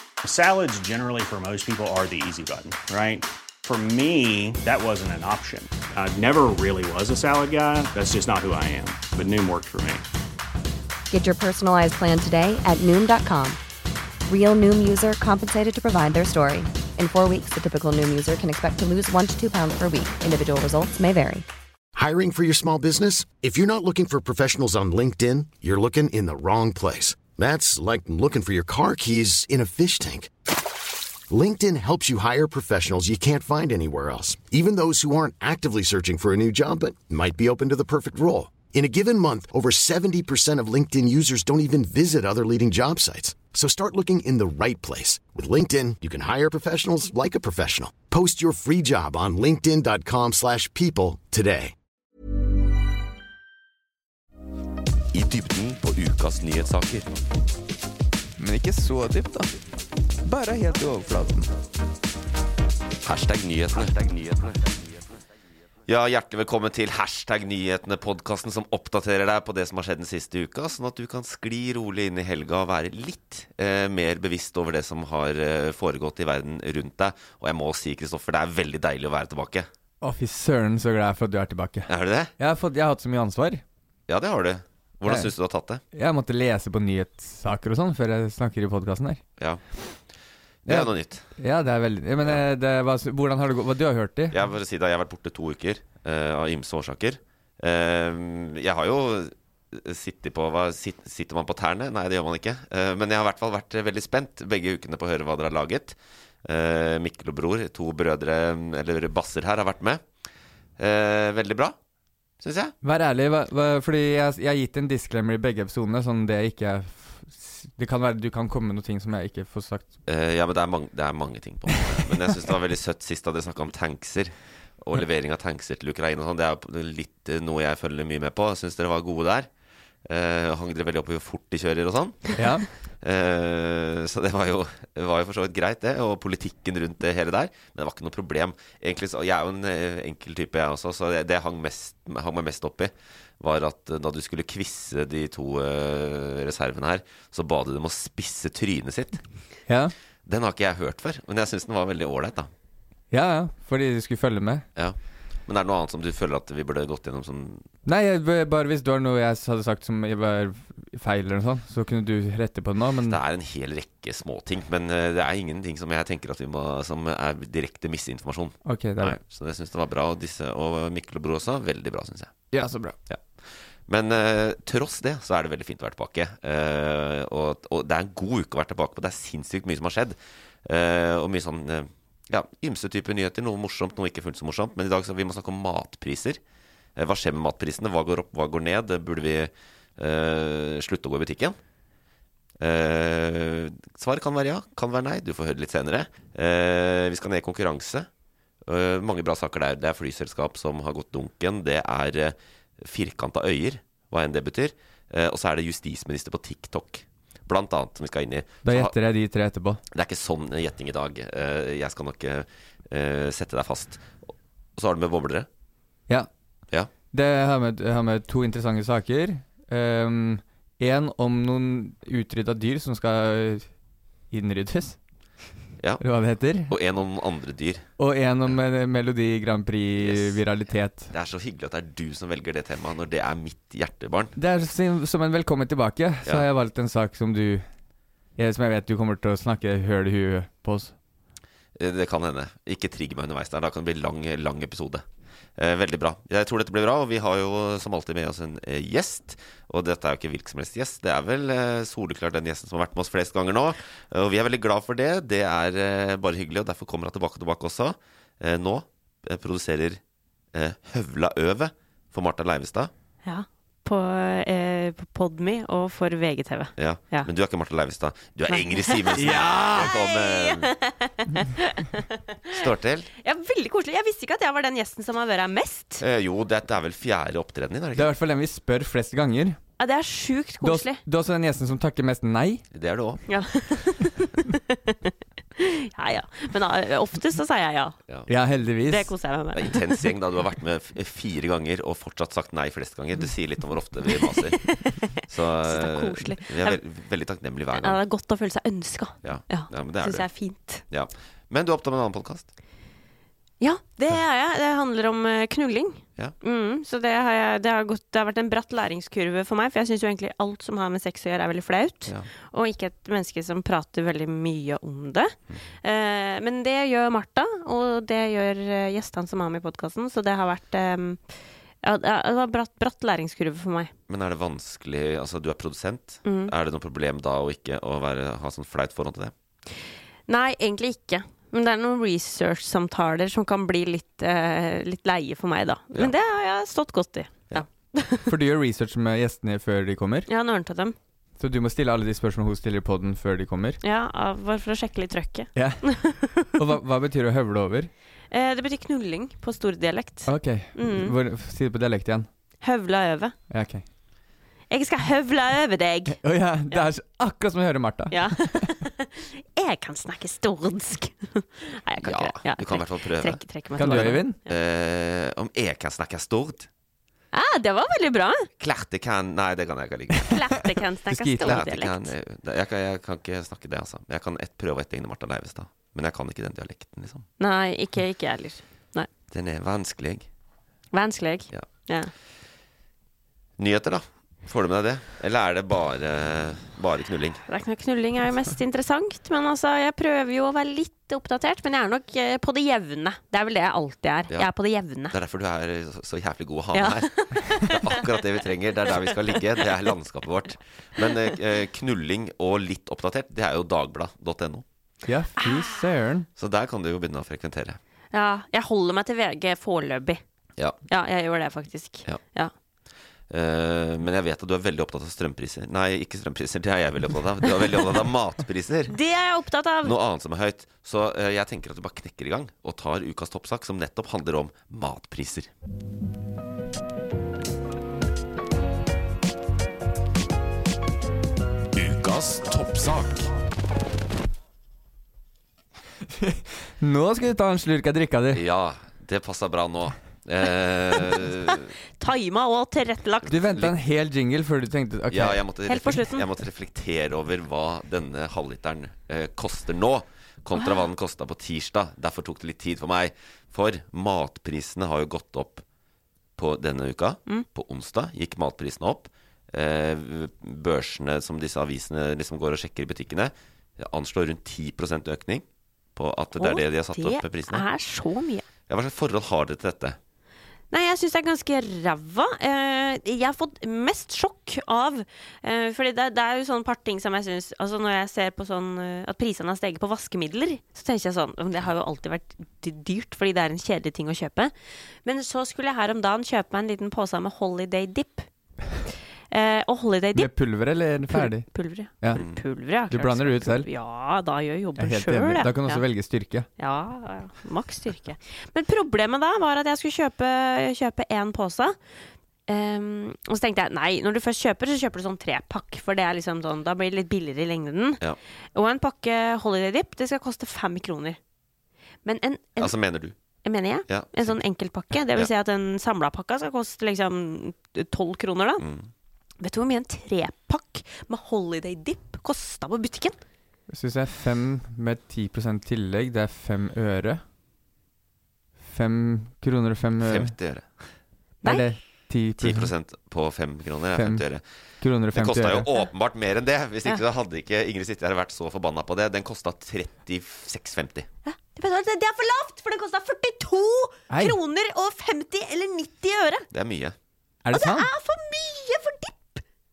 Salads, generally, for most people, are the easy button, right? For me, that wasn't an option. I never really was a salad guy. That's just not who I am. But Noom worked for me. Get your personalized plan today at Noom.com. Real Noom user compensated to provide their story. In four weeks, the typical Noom user can expect to lose one to two pounds per week. Individual results may vary. Hiring for your small business? If you're not looking for professionals on LinkedIn, you're looking in the wrong place. That's like looking for your car keys in a fish tank. LinkedIn helps you hire professionals you can't find anywhere else, even those who aren't actively searching for a new job but might be open to the perfect role. In a given month, over 70% of LinkedIn users don't even visit other leading job sites. So start looking in the right place. With LinkedIn, you can hire professionals like a professional. Post your free job on linkedin.com/people slash people today. I dybden på ukas nyhetssaker. Men ikke så dypt, da. Bare helt i overflaten. Hashtag nyhetene. Ja, Hjertelig velkommen til hashtag nyhetene-podkasten som oppdaterer deg på det som har skjedd den siste uka, sånn at du kan skli rolig inn i helga og være litt eh, mer bevisst over det som har eh, foregått i verden rundt deg. Og jeg må si, Kristoffer, det er veldig deilig å være tilbake. Å, fy søren, så glad jeg er for at du er tilbake. Er du det? Jeg har, fått, jeg har hatt så mye ansvar. Ja, det har du. Nei. Hvordan syns du du har tatt det? Jeg måtte lese på nyhetssaker og sånn før jeg snakker i podkasten her. Ja. Det Ja. er noe nytt. Ja, det er veldig ja, Men eh, det var, så- hvordan har det gått? Hva du har hørt i? Jeg, vil bare si det, jeg har vært borte to uker eh, av ymse årsaker. Eh, jeg har jo sittet på hva, sit, Sitter man på tærne? Nei, det gjør man ikke. Eh, men jeg har i hvert fall vært veldig spent begge ukene på å høre hva dere har laget. Eh, Mikkel og Bror, to brødre, eller basser her, har vært med. Eh, veldig bra, syns jeg. Vær ærlig, hva, hva, fordi jeg, jeg har gitt en disclaimer i begge episodene, sånn det ikke er f- s- Det kan være du kan komme med noen ting som jeg ikke får sagt. Eh, ja, men det er, mange, det er mange ting på det. Men jeg syns det var veldig søtt sist da dere snakka om tankser. Og levering av tankser til Ukraina og sånn. Det er jo litt eh, noe jeg følger mye med på. Jeg syns dere var gode der. Eh, hang dere veldig opp i hvor fort de kjører og sånn. Ja. Eh, så det var jo, det var jo for så vidt greit, det. Og politikken rundt det hele der. Men det var ikke noe problem. Egentlig, så, jeg er jo en eh, enkel type, jeg også, så det, det jeg hang, mest, hang meg mest opp i, var at eh, da du skulle quize de to eh, reservene her, så ba du dem å spisse trynet sitt. ja. Den har ikke jeg hørt før, men jeg syns den var veldig ålreit, da. Ja, ja. Fordi du skulle følge med. Ja. Men er det noe annet som du føler at vi burde gått gjennom som Nei, jeg, b- bare hvis du har noe jeg s- hadde sagt som jeg var feil eller noe sånt, så kunne du rette på det nå, men Det er en hel rekke småting, men eh, det er ingenting som jeg tenker at vi må Som er direkte misinformasjon. Ok, det er Nei, så jeg syns det var bra. Og disse og Mikkel og Bror også. Veldig bra, syns jeg. Ja, så bra. Men eh, tross det så er det veldig fint å være tilbake. Eh, og, og det er en god uke å være tilbake på. Det er sinnssykt mye som har skjedd. Eh, og mye sånn eh, ja, ymse typer nyheter. Noe morsomt, noe ikke fullt så morsomt. Men i dag så vi må snakke om matpriser. Eh, hva skjer med matprisene? Hva går opp, hva går ned? Burde vi eh, slutte å gå i butikken? Eh, svaret kan være ja, kan være nei. Du får høre det litt senere. Eh, vi skal ned i konkurranse. Eh, mange bra saker der. Det er flyselskap som har gått dunken. Det er uh, firkanta øyer, hva enn det betyr. Eh, og så er det justisminister på TikTok, blant annet, som vi skal inn i. Da Så ha- gjetter jeg de tre etterpå. det er ikke sånn gjetting i dag. Eh, jeg skal nok eh, eh, sette deg fast. Og så har du med boblere. Ja. Ja. Det jeg har med, jeg har med to interessante saker. Én om noen utrydda dyr som skal innryddes, Ja. eller hva det heter. Og en om andre dyr. Og én om eh, Melodi Grand Prix-viralitet. Det er så hyggelig at det er du som velger det temaet når det er mitt hjertebarn. Det er sim- som en velkommen tilbake, så Ja. har jeg valgt en sak som du eh, Som jeg vet du kommer til å snakke høl i huet på oss. Eh, Det kan hende. Ikke trigg meg underveis der. Da kan det bli lang, lang episode. Eh, veldig bra. Jeg tror dette blir bra, og vi har jo som alltid med oss en eh, gjest. Og dette er jo ikke hvilken som helst gjest, det er vel eh, soleklart den gjesten som har vært med oss flest ganger nå. Eh, og vi er veldig glad for det. Det er eh, bare hyggelig, og derfor kommer han tilbake og tilbake også. Eh, nå eh, produserer eh, Høvla Øve for Marta Leivestad. Ja. På, eh, på Podme og for VGTV. Ja. Ja. Men du er ikke Marta Leivestad. Du er Ingrid Simensen. Velkommen. Står til. Ja, Veldig koselig. Jeg visste ikke at jeg var den gjesten som har vært her mest. Eh, jo, dette er vel fjerde opptreden din, er det Det er i hvert fall den vi spør flest ganger. Ja, Det er sjukt Det er også- koselig. det er også den gjesten som takker mest nei. ikke? Det er det òg. Ja. Ja, ja. Men eh, oftest så sier jeg ja. Ja, heldigvis. Det koser jeg meg Det er med. intens gjeng da du har vært med f- eh, fire ganger og fortsatt sagt nei flest ganger. Det sier litt om hvor ofte vi maser. Så, Så det er eh, koselig. Vi er ve veldig takknemlige hver Ja, gang. det er godt å føle seg ønska. Ja, Ja, ja men det er syns det. jeg er fint. Ja. Men du er opptatt med en annen podkast. Ja, det er jeg. Det handler om eh, knulling. Ja. Mm, så det har, jeg, det, har gått, det har vært en bratt læringskurve for meg, for jeg syns jo egentlig alt som har med sex å gjøre, er veldig flaut. Ja. Og ikke et menneske som prater veldig mye om det. Mm. Eh, men det gjør Martha, og det gjør eh, gjestene som er med i podkasten, så det har vært em, ja, det har- det var bratt, bratt læringskurve for meg. Men er det vanskelig Altså, du er produsent. Mm. Er det noe problem da å ikke å være, ha sånn flaut forhold til det? Nei, egentlig ikke. Men det er noen research-samtaler som kan bli litt, eh, litt leie for meg, da. Men det har jeg stått godt i. Ja, For du gjør research med gjestene før de kommer. Jeg har nølt av dem. Så du må stille alle de spørsmålene hun stiller i poden før de kommer. Ja, av- Bare for å sjekke litt trøkket. Ja. Og hva, hva betyr å høvle over? Eh, det betyr knulling på stordialekt. Ok, Mm. Hvor, si det på dialekt igjen. Høvla over. Ja, ok. Jeg skal høvla over deg! Å ja, det er så- akkurat som å høre Martha. Ja. jeg kan snakke stordsk. Nei, jeg kan Ja, ikke det. Ja, du kan i hvert fall prøve. Trekk, trekk meg Kan du, tilbake. Øyvind? Eh, om jeg kan snakke stort? Ja, Ah, det var veldig bra. Klart jeg kan Nei, det kan jeg ikke like. Klart jeg kan snakke Skitlært, Klart jeg, kan, stordialekt. eh, jeg, kan, jeg kan ikke snakke det, altså. Jeg kan et, prøve å etterligne Martha Leivestad. Men jeg kan ikke den dialekten, liksom. Nei, ikke ikke jeg heller. Nei. Den er vanskelig. Vanskelig. Ja. Ja. Nyheter, da? Får du med deg det? Eller er det bare, bare knulling? Det er ikke noe knulling er jo mest interessant, men altså, jeg prøver jo å være litt oppdatert. Men jeg er nok eh, på det jevne. Det er vel det jeg alltid er. Ja. Jeg er på det jevne. Det er derfor du er så- så jævlig god å ha med Ja. her. Det er akkurat det vi trenger. Det er der vi skal ligge. Det er landskapet vårt. Men eh, eh, knulling og litt oppdatert, det er jo dagblad.no. Ja, fy Ah. søren. Så der kan du jo begynne å frekventere. Ja, jeg holder meg til VG foreløpig. Ja. Ja, jeg gjør det faktisk. Ja. Ja. Eh, men jeg vet at du er veldig opptatt av strømpriser. Nei, ikke strømpriser. Det er jeg veldig opptatt av. Du er veldig opptatt av matpriser. Det er jeg opptatt av! Noe annet som er høyt. Så eh, jeg tenker at du bare knekker i gang og tar ukas toppsak, som nettopp handler om matpriser. Ukas toppsak. Nå skal du ta en slurk av drikka di. Ja, det passa bra nå. Eh, Tima og tilrettelagt. Du venta en hel jingle før du tenkte ok. Ja, jeg måtte, Helt på reflek- slutten. jeg måtte reflektere over hva denne halvliteren eh, koster nå, kontra hva den kosta på tirsdag. Derfor tok det litt tid for meg. For matprisene har jo gått opp på denne uka. Mm. På onsdag gikk matprisene opp. Eh, børsene som disse avisene liksom går og sjekker i butikkene, anslår rundt 10 økning på at det er det de har satt Og opp prisene. Det er så mye. Ja, hva slags forhold har dere til dette? Nei, jeg syns det er ganske ræva. Eh, jeg har fått mest sjokk av eh, Fordi det, det er jo sånn par ting som jeg syns Altså når jeg ser på sånn eh, at prisene har steget på vaskemidler, så tenker jeg sånn "Men Det har jo alltid vært dy- dyrt, fordi det er en kjedelig ting å kjøpe. Men så skulle jeg her om dagen kjøpe meg en liten pose med Holiday Dip. Eh, og Holiday Dip Med pulver eller ferdig? Pulver, ja. Ja. Mm. Pulver, ja. Du blander det ut selv? Ja, da gjør jeg Jeg er jobben helt sjøl, enig. Da kan du også velge styrke. Ja, ja, ja. maks styrke. Men problemet da var at jeg skulle kjøpe, kjøpe én pose. Ehm, og så tenkte jeg nei, når du først kjøper, så kjøper du sånn trepakk. For det er liksom sånn, da blir det litt billigere i lengden. Ja. Og en pakke Holiday Dip, det skal koste fem kroner. Men en, en Altså, mener du? mener jeg, Ja. en sånn enkeltpakke, det Ja. vil si at en samla pakka skal koste liksom tolv kroner, da. Mm. Vet du hvor mye en trepakk med Holiday Dip kosta på butikken? Syns jeg fem med 10 tillegg, det er fem øre. Fem kroner og fem øre. 50 øre. Nei, Nei. det er 10, 10 på 5 kroner er Fem. 50 øre. kroner og Den 50 kosta jo øre. åpenbart mer enn det. Hvis ikke så hadde ikke Ingrid Sitte her vært så forbanna på det. Den kosta 36,50. Hæ? Det betyr at det er for lavt, for det kosta 42 Nei. kroner og 50 eller 90 øre. Altså, Det er mye. Er det Det sant? er for mye for dipp!